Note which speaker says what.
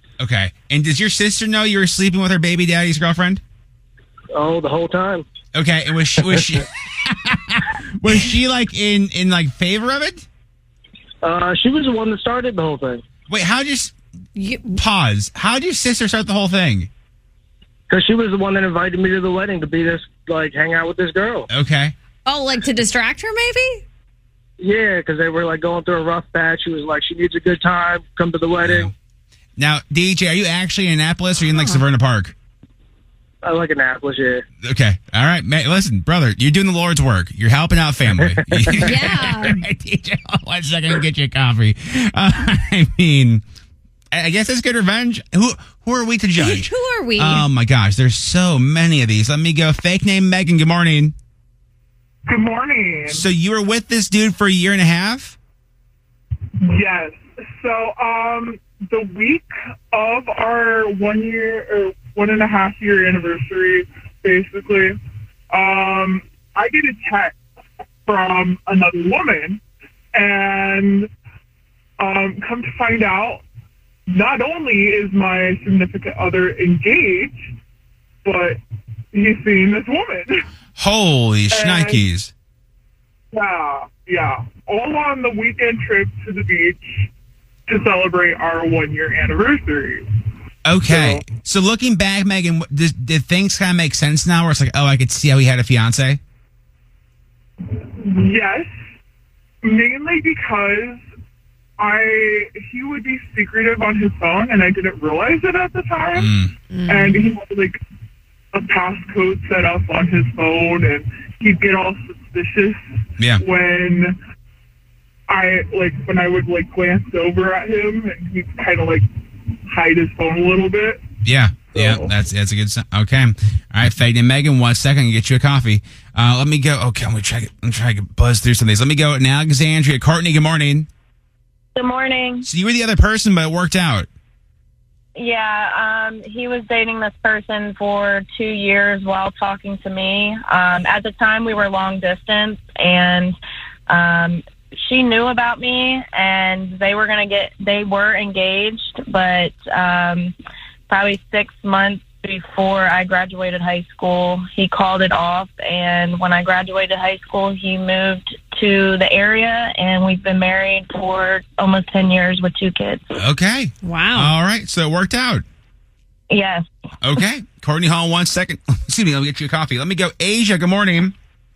Speaker 1: Okay. And does your sister know you were sleeping with her baby daddy's girlfriend?
Speaker 2: Oh, the whole time.
Speaker 1: Okay. And was she, was she, was she like in, in like favor of it?
Speaker 2: Uh, she was the one that started the whole thing.
Speaker 1: Wait, how'd you, s- pause. How'd your sister start the whole thing?
Speaker 2: Because she was the one that invited me to the wedding to be this, like, hang out with this girl.
Speaker 1: Okay.
Speaker 3: Oh, like to distract her, maybe?
Speaker 2: Yeah, because they were, like, going through a rough patch. She was like, she needs a good time. Come to the wedding.
Speaker 1: Now, DJ, are you actually in Annapolis or are you in like Severna Park?
Speaker 2: I like Annapolis, yeah.
Speaker 1: Okay. All right. Man, listen, brother, you're doing the Lord's work. You're helping out family.
Speaker 4: Yeah.
Speaker 1: DJ, one second, I'll get you a coffee. Uh, I mean, I I guess that's good revenge. Who who are we to judge?
Speaker 3: Who are we?
Speaker 1: Oh my gosh, there's so many of these. Let me go. Fake name Megan. Good morning.
Speaker 5: Good morning.
Speaker 1: So you were with this dude for a year and a half?
Speaker 5: Yes. So, um, the week of our one year or one and a half year anniversary, basically, um, I get a text from another woman, and um, come to find out, not only is my significant other engaged, but he's seeing this woman.
Speaker 1: Holy shnikes.
Speaker 5: Yeah, yeah. All on the weekend trip to the beach to celebrate our one year anniversary.
Speaker 1: Okay. So looking back, Megan, what- did, did things kind of make sense now where it's like, oh, I could see how he had a fiance?
Speaker 5: Yes, mainly because I he would be secretive on his phone, and I didn't realize it at the time. And he had like a passcode set up on his phone, and he'd get all suspicious
Speaker 1: Yeah.
Speaker 5: when I like when I would like glance over at him, and he'd kind of like hide his phone a little bit.
Speaker 1: Yeah. Yeah, that's that's a good sign. Okay, all right, Fagan and Megan. One second, I'm gonna get you a coffee. Uh, let me go. Okay, I'm gonna try. I'm trying to buzz through some of these. Let me go. And Alexandria Courtney. Good morning.
Speaker 6: Good morning.
Speaker 1: So you were the other person, but it worked out.
Speaker 6: Yeah, um, he was dating this person for two years while talking to me. Um, at the time, we were long distance, and um, she knew about me, and they were gonna get they were engaged, but um, probably six months before I graduated high school, he called it off. And when I graduated high school, he moved to the area, and we've been married for almost ten years with two kids.
Speaker 1: Okay. Wow. All right, so it worked out.
Speaker 6: Yes.
Speaker 1: Okay, Courtney Hall. One second. Excuse me. I'll get you a coffee. Let me go. Asia. Good morning.